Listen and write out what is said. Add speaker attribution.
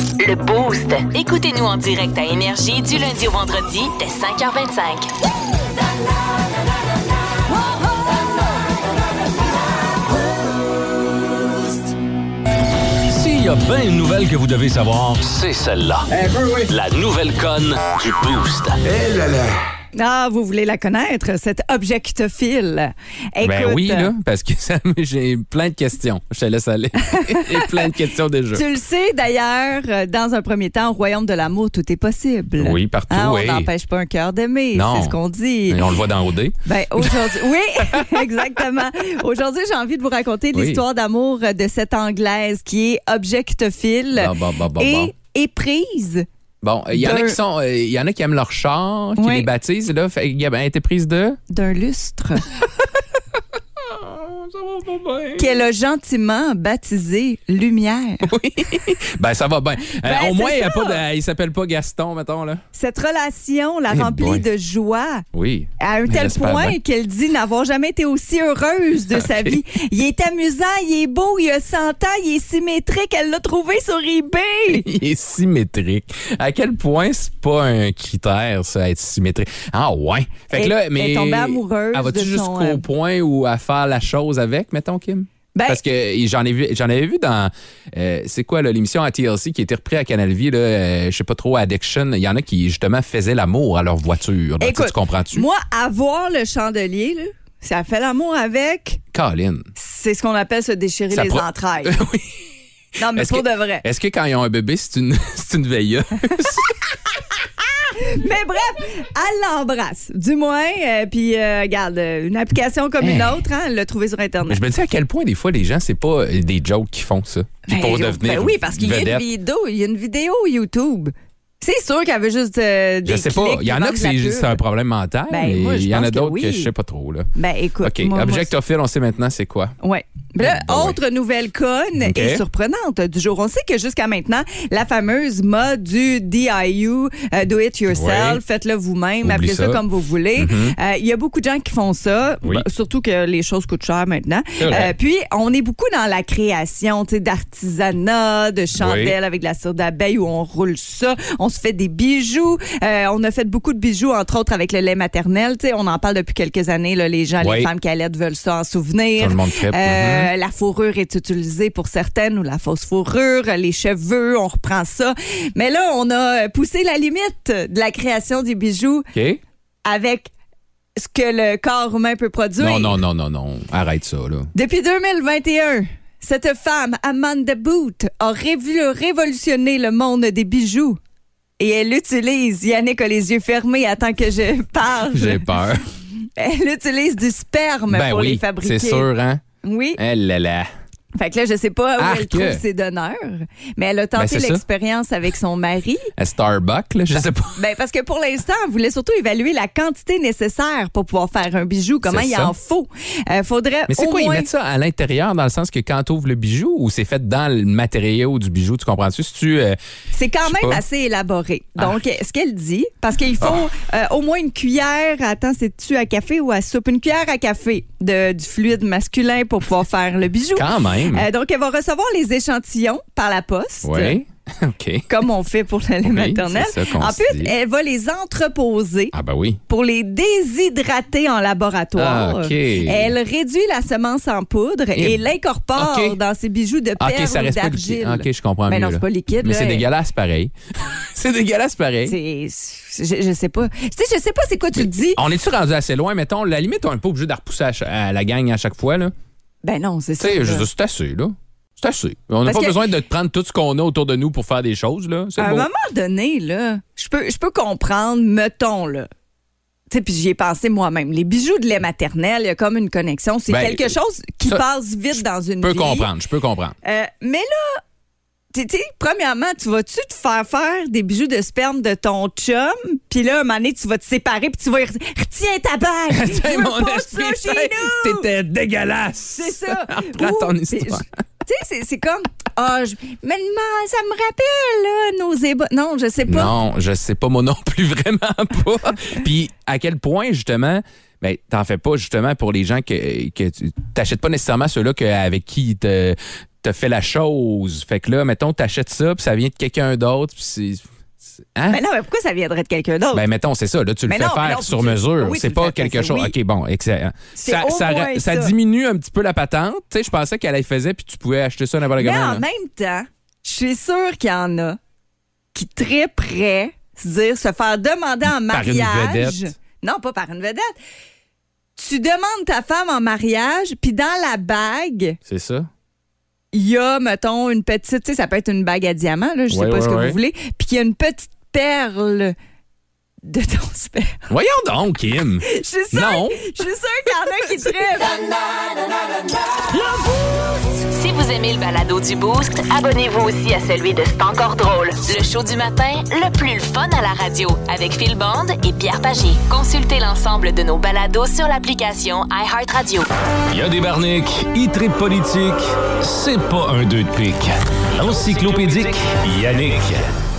Speaker 1: Le Boost. Écoutez-nous en direct à Énergie du lundi au vendredi dès 5h25.
Speaker 2: S'il y a bien une nouvelle que vous devez savoir, c'est celle-là. La nouvelle conne du Boost.
Speaker 3: Ah, vous voulez la connaître, cette objectophile. Écoute, euh,
Speaker 4: ben oui, là, parce que ça me- j'ai plein de questions. Je te laisse aller. J'ai plein de questions déjà.
Speaker 3: Tu le sais d'ailleurs, euh, dans un premier temps, au royaume de l'amour, tout est possible.
Speaker 4: Oui, partout,
Speaker 3: Hein,
Speaker 4: oui.
Speaker 3: On n'empêche pas un cœur d'aimer,
Speaker 4: Non.
Speaker 3: c'est ce qu'on dit.
Speaker 4: Et on le voit dans OD.
Speaker 3: Ben, aujourd'hui, oui, exactement. Aujourd'hui, j'ai envie de vous raconter
Speaker 4: Oui.
Speaker 3: l'histoire d'amour de cette Anglaise qui est objectophile
Speaker 4: Bon, bon, bon, bon,
Speaker 3: et éprise.
Speaker 4: Bon, il y en a
Speaker 3: Deux.
Speaker 4: qui sont, euh, il y en a qui aiment leur char, qui
Speaker 3: Oui.
Speaker 4: les baptisent, là. Fait, que, ben, elle était prise de.
Speaker 3: d'un lustre
Speaker 4: Ça va pas bien.
Speaker 3: qu'elle a gentiment baptisé Lumière.
Speaker 4: Ben, ça va bien. Euh,
Speaker 3: Ben,
Speaker 4: au moins,
Speaker 3: c'est
Speaker 4: il y a
Speaker 3: ça.
Speaker 4: pas de- il s'appelle pas Gaston, mettons, là.
Speaker 3: Cette relation la
Speaker 4: Eh
Speaker 3: remplit
Speaker 4: boy.
Speaker 3: de joie
Speaker 4: Oui.
Speaker 3: à un tel
Speaker 4: J'espère
Speaker 3: point
Speaker 4: bien.
Speaker 3: qu'elle dit n'avoir jamais été aussi heureuse de sa vie. Il est amusant, il est beau, il a 100 ans, il est symétrique, elle l'a trouvé sur eBay.
Speaker 4: Il est symétrique. À quel point c'est pas un critère, ça, être symétrique? Ah, ouais. Fait que
Speaker 3: Elle-
Speaker 4: là,
Speaker 3: elle
Speaker 4: mais.
Speaker 3: est tombée amoureuse
Speaker 4: Elle
Speaker 3: de
Speaker 4: va-tu
Speaker 3: son,
Speaker 4: jusqu'au
Speaker 3: euh,
Speaker 4: point où à faire la chose avec, mettons, Kim?
Speaker 3: Ben-
Speaker 4: Parce que j'en ai vu, j'en avais vu dans, euh, c'est quoi, là, l'émission à TLC qui était reprise à Canal Vie, là, euh, je sais pas trop, Addiction. Il y en a qui, justement, faisaient l'amour à leur voiture. Donc, Ben, tu- tu comprends-tu?
Speaker 3: moi, avoir le chandelier, là, ça fait l'amour avec,
Speaker 4: Colin.
Speaker 3: c'est ce qu'on appelle se déchirer
Speaker 4: Ça
Speaker 3: les
Speaker 4: pro-
Speaker 3: entrailles.
Speaker 4: Oui.
Speaker 3: Non, mais
Speaker 4: Est-ce
Speaker 3: pour
Speaker 4: que-
Speaker 3: de vrai.
Speaker 4: Est-ce que quand ils ont un bébé, c'est une, c'est une veilleuse?
Speaker 3: Mais bref, elle l'embrasse. Du moins, euh, puis euh, regarde, euh, une application comme une
Speaker 4: Hey.
Speaker 3: autre, hein, elle l'a trouvée sur
Speaker 4: Mais
Speaker 3: Internet.
Speaker 4: je me dis à quel point des fois les gens, c'est pas euh, des jokes qui font ça. Puis
Speaker 3: Ben,
Speaker 4: pour
Speaker 3: ben
Speaker 4: devenir
Speaker 3: oui, parce qu'il y a une
Speaker 4: vedette.
Speaker 3: vidéo, il y a une vidéo YouTube. C'est sûr qu'elle veut juste euh, des
Speaker 4: Je sais pas.
Speaker 3: clics
Speaker 4: Il y
Speaker 3: qui
Speaker 4: en a
Speaker 3: vendent
Speaker 4: que
Speaker 3: de la
Speaker 4: c'est
Speaker 3: pub.
Speaker 4: c'est un problème mental.
Speaker 3: Ben,
Speaker 4: mais
Speaker 3: moi, je
Speaker 4: il y en
Speaker 3: pense
Speaker 4: a
Speaker 3: que
Speaker 4: d'autres que,
Speaker 3: oui.
Speaker 4: je sais pas trop. Là.
Speaker 3: Ben écoute,
Speaker 4: OK.
Speaker 3: moi, moi,
Speaker 4: Objectophile, on sait maintenant c'est quoi.
Speaker 3: Ouais. Là,
Speaker 4: Ben ouais.
Speaker 3: autre nouvelle conne
Speaker 4: OK.
Speaker 3: et surprenante du jour. On sait que jusqu'à maintenant, la fameuse mode du DIU, euh, do it yourself,
Speaker 4: Ouais.
Speaker 3: faites-le vous-même,
Speaker 4: Oublie
Speaker 3: appelez ça.
Speaker 4: ça. Mm-hmm.
Speaker 3: comme vous voulez. Euh, Il y a beaucoup de gens qui font ça,
Speaker 4: Oui.
Speaker 3: bah, surtout que les choses coûtent cher maintenant. Euh,
Speaker 4: C'est vrai.
Speaker 3: puis, on est beaucoup dans la création, tu sais, d'artisanat, de chandelles avec de la cire d'abeille où on roule ça, on se fait des bijoux. Euh, on a fait beaucoup de bijoux, entre autres avec le lait maternel. Tu sais, on en parle depuis quelques années, là, les gens, les
Speaker 4: Oui.
Speaker 3: femmes qui allaitent veulent ça en souvenir.
Speaker 4: Tout le monde Mm-hmm. trippe,
Speaker 3: Euh, La fourrure est utilisée pour certaines ou la fausse fourrure, les cheveux, on reprend ça. Mais là, on a poussé la limite de la création des bijoux
Speaker 4: OK?
Speaker 3: avec ce que le corps humain peut produire.
Speaker 4: Non, non, non, non, non. Arrête ça, là.
Speaker 3: Depuis 2021, cette femme, Amanda Boot, a révu- révolutionné le monde des bijoux. Et elle utilise, Yannick a les yeux fermés, attends que je parle.
Speaker 4: J'ai peur.
Speaker 3: Elle utilise du sperme
Speaker 4: ben
Speaker 3: pour les
Speaker 4: oui,
Speaker 3: fabriquer.
Speaker 4: c'est sûr, hein?
Speaker 3: Oui.
Speaker 4: Eh là là.
Speaker 3: Fait que là, je sais pas où elle
Speaker 4: Arc.
Speaker 3: trouve ses donneurs, mais elle a tenté
Speaker 4: Ben, c'est ça.
Speaker 3: l'expérience avec son mari.
Speaker 4: À Starbucks, là, je sais pas.
Speaker 3: Ben, parce que pour l'instant, elle voulait surtout évaluer la quantité nécessaire pour pouvoir faire un bijou, comment
Speaker 4: C'est
Speaker 3: il
Speaker 4: ça.
Speaker 3: en faut. Euh, faudrait
Speaker 4: Mais c'est
Speaker 3: au
Speaker 4: quoi,
Speaker 3: moins...
Speaker 4: ils mettent ça à l'intérieur dans le sens que quand t'ouvres le bijou ou c'est fait dans le matériau du bijou, tu comprends-tu? Si tu. euh,
Speaker 3: C'est quand
Speaker 4: Je sais
Speaker 3: même
Speaker 4: pas.
Speaker 3: assez élaboré. Donc, ce qu'elle dit, parce qu'il faut
Speaker 4: Ah.
Speaker 3: euh, au moins une cuillère, attends, c'est-tu à café ou à soupe? Une cuillère à café de, du fluide masculin pour pouvoir faire le bijou.
Speaker 4: quand même.
Speaker 3: Euh, donc, elle va recevoir les échantillons par la poste.
Speaker 4: oui. OK.
Speaker 3: Comme on fait pour le lait
Speaker 4: Oui,
Speaker 3: maternel.
Speaker 4: c'est ça qu'on
Speaker 3: en
Speaker 4: se
Speaker 3: plus,
Speaker 4: dit.
Speaker 3: elle va les entreposer
Speaker 4: Ah, ben oui.
Speaker 3: pour les déshydrater en laboratoire.
Speaker 4: Ah, OK.
Speaker 3: Elle réduit la semence en poudre et,
Speaker 4: Et-
Speaker 3: l'incorpore
Speaker 4: OK.
Speaker 3: dans ses bijoux de
Speaker 4: Ah,
Speaker 3: perles
Speaker 4: OK, ça
Speaker 3: ou
Speaker 4: reste pas
Speaker 3: d'argile.
Speaker 4: liquide. OK, je comprends
Speaker 3: Mais
Speaker 4: mieux,
Speaker 3: non, c'est
Speaker 4: là.
Speaker 3: pas liquide.
Speaker 4: Mais
Speaker 3: là.
Speaker 4: c'est dégueulasse pareil. c'est dégueulasse pareil.
Speaker 3: C'est- c'est- Je, je sais pas. Tu sais, je sais pas c'est quoi tu dis.
Speaker 4: On est-tu rendu assez loin, mettons? La limite, on n'est pas obligé de la repousser à, ch- à la gang à chaque fois, là.
Speaker 3: Ben non, c'est
Speaker 4: Tu
Speaker 3: ça.
Speaker 4: sais, je
Speaker 3: là.
Speaker 4: veux dire, c'est assez, là. C'est assez. On n'a
Speaker 3: Parce
Speaker 4: pas
Speaker 3: que-
Speaker 4: besoin de prendre tout ce qu'on a autour de nous pour faire des choses, là. C'est
Speaker 3: À un
Speaker 4: beau.
Speaker 3: moment donné, là, je peux, je peux comprendre, mettons, là. Tu sais, puis j'y ai pensé moi-même. Les bijoux de lait maternel, il y a comme une connexion. C'est
Speaker 4: Ben,
Speaker 3: quelque chose qui
Speaker 4: ça,
Speaker 3: passe vite dans une
Speaker 4: Je peux
Speaker 3: vie.
Speaker 4: comprendre, je peux comprendre.
Speaker 3: Euh, mais là, tu tu sais, premièrement, tu vas-tu te faire faire des bijoux de sperme de ton chum, puis là, un moment donné, tu vas te séparer, puis tu vas y re- retiens ta bague. Je
Speaker 4: Hey,
Speaker 3: veux
Speaker 4: mon
Speaker 3: pas ça
Speaker 4: esprit
Speaker 3: chez
Speaker 4: sain,
Speaker 3: nous.
Speaker 4: T'étais dégueulasse.
Speaker 3: C'est ça.
Speaker 4: Apprends ton
Speaker 3: Ou-
Speaker 4: histoire.
Speaker 3: puis je- Tu sais, c'est- c'est comme, ah, je- mais non, ça me rappelle, là, nos ébats. Non, je sais pas.
Speaker 4: Non, je sais pas moi non plus vraiment pas. Puis à quel point justement ben, t'en fais pas justement pour les gens que, que tu t'achètes pas nécessairement ceux-là que- avec qui te, te fait la chose. Fait que là, mettons, t'achètes ça, puis ça vient de quelqu'un d'autre, puis c'est. c'est- Hein?
Speaker 3: Mais non, mais pourquoi ça viendrait de quelqu'un d'autre?
Speaker 4: Ben, mettons, c'est ça. Là, tu le
Speaker 3: Mais
Speaker 4: fais
Speaker 3: non, mais
Speaker 4: faire
Speaker 3: non,
Speaker 4: sur
Speaker 3: tu-
Speaker 4: mesure.
Speaker 3: oui,
Speaker 4: c'est
Speaker 3: tu le
Speaker 4: pas
Speaker 3: fais
Speaker 4: quelque
Speaker 3: faire,
Speaker 4: chose.
Speaker 3: oui.
Speaker 4: OK, bon, excellent.
Speaker 3: C'est
Speaker 4: Ça,
Speaker 3: au
Speaker 4: ça,
Speaker 3: moins
Speaker 4: ra- ça
Speaker 3: ça.
Speaker 4: diminue un petit peu la patente. Tu sais, je pensais qu'elle la faisait, puis tu pouvais acheter ça n'importe
Speaker 3: mais
Speaker 4: comment.
Speaker 3: en
Speaker 4: là.
Speaker 3: même temps, je suis sûre qu'il y en a qui très près se dire se faire demander en
Speaker 4: Par une
Speaker 3: mariage.
Speaker 4: vedette.
Speaker 3: Non, pas par une vedette. Tu demandes ta femme en mariage, puis dans la bague,
Speaker 4: C'est ça?
Speaker 3: il y a, mettons, une petite, tu sais, ça peut être une bague à diamant, là, je
Speaker 4: Ouais,
Speaker 3: sais pas
Speaker 4: ouais,
Speaker 3: ce que
Speaker 4: ouais.
Speaker 3: vous voulez, puis il y a une petite perle de ton sperme.
Speaker 4: Voyons donc, Kim.
Speaker 3: Je suis sûre,
Speaker 4: Non.
Speaker 3: je suis sûre qu'il y en a qui trippent.
Speaker 1: Si vous aimez le balado du Boost, abonnez-vous aussi à celui de C'est encore drôle. Le show du matin, le plus le fun à la radio, avec Phil Bond et Pierre Pagé. Consultez l'ensemble de nos balados sur l'application iHeartRadio.
Speaker 2: Il y a des barniques, e-trip politique, c'est pas un deux de pique. L'encyclopédique Yannick.